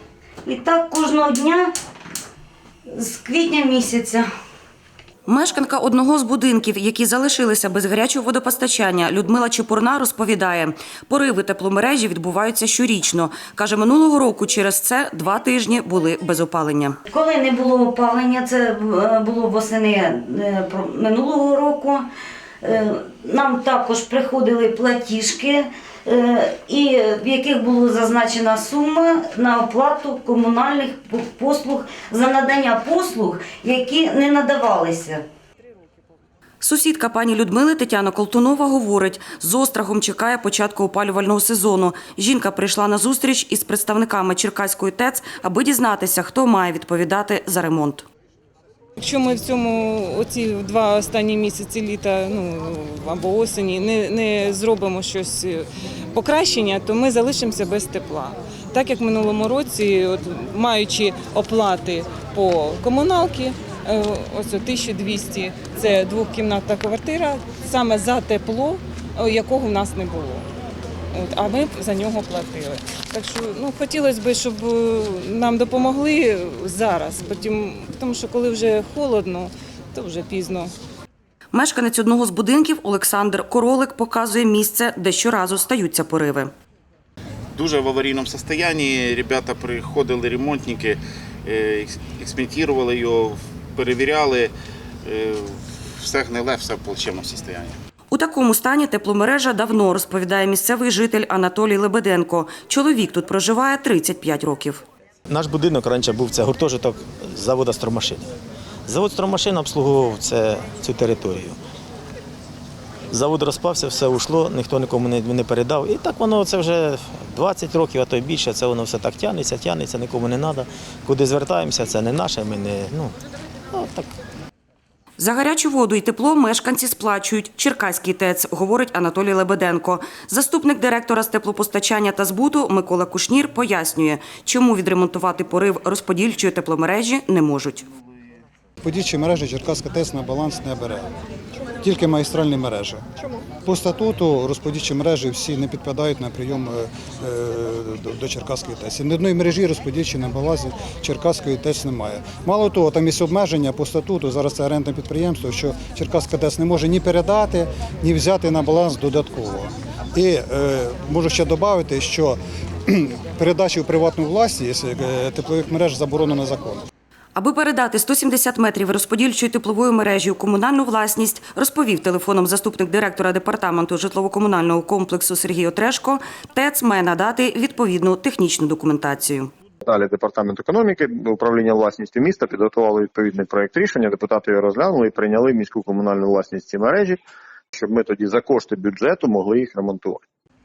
І так кожного дня з квітня місяця. Мешканка одного з будинків, які залишилися без гарячого водопостачання, Людмила Чепурна розповідає, пориви тепломережі відбуваються щорічно. Каже, минулого року через це два тижні були без опалення. Коли не було опалення, це е, було восени е, минулого року. Е, Нам також приходили платіжки, е, і в яких була зазначена сума на оплату комунальних по- послуг за надання послуг, які не надавалися. Сусідка пані Людмили Тетяна Колтунова говорить, з острахом чекає початку опалювального сезону. Жінка прийшла на зустріч із представниками Черкаської ТЕЦ, аби дізнатися, хто має відповідати за ремонт. Якщо ми в цьому оці два останні місяці літа, ну або осені, не, не зробимо щось е, покращення, то ми залишимося без тепла. Так як в минулому році, от, маючи оплати по комуналці, е, ось 1200 – це двокімнатна квартира, саме за тепло, е, якого в нас не було. От, а ми за нього платили. Так що ну, хотілося б, щоб е, нам допомогли зараз, потім, тому що коли вже холодно, то вже пізно. Мешканець одного з будинків Олександр Королик показує місце, де щоразу стаються пориви. дуже в аварійному стані. Ребята приходили, ремонтники, е, експериментували його, перевіряли. е, Все гниле, все в плачевному стані. Такому стані тепломережа давно розповідає місцевий житель Анатолій Лебеденко. Чоловік тут проживає 35 років. Наш будинок раніше був це гуртожиток заводу «Стромашин». Завод «Стромашин» обслуговував це, цю територію. Завод розпався, все ушло, ніхто нікому не, не передав. І так воно це вже 20 років, а то й більше. Це воно все так тягнеться, тягнеться, нікому не треба. Куди звертаємося, це не наше, ми не. Ну, ну так. За гарячу воду і тепло мешканці сплачують. Черкаський ТЕЦ, говорить Анатолій Лебеденко. Заступник директора з теплопостачання та збуту Микола Кушнір пояснює, чому відремонтувати порив розподільчої тепломережі не можуть. Подільчі мережі Черкаська ТЕС на баланс не бере. Тільки магістральні мережі. Чому? По статуту розподільчі мережі всі не підпадають на прийом е, е, до- Черкаської ТЕС. Ні одної мережі розподільчі на балансі Черкаської ТЕС немає. Мало того, там є обмеження по статуту, зараз це орендне підприємство, що Черкаська ТЕС не може ні передати, ні взяти на баланс додатково. І е, можу ще додати, що кхм, передача у приватну власність е, теплових мереж заборонена законом. Аби передати 170 метрів розподільчої теплової мережі у комунальну власність, розповів телефоном заступник директора департаменту житлово-комунального комплексу Сергій Отрешко, ТЕЦ має надати відповідну технічну документацію. Далі департамент економіки, управління власністю міста підготували відповідний проект рішення. Депутати його розглянули і прийняли міську комунальну власність ці мережі, щоб ми тоді за кошти бюджету могли їх ремонтувати.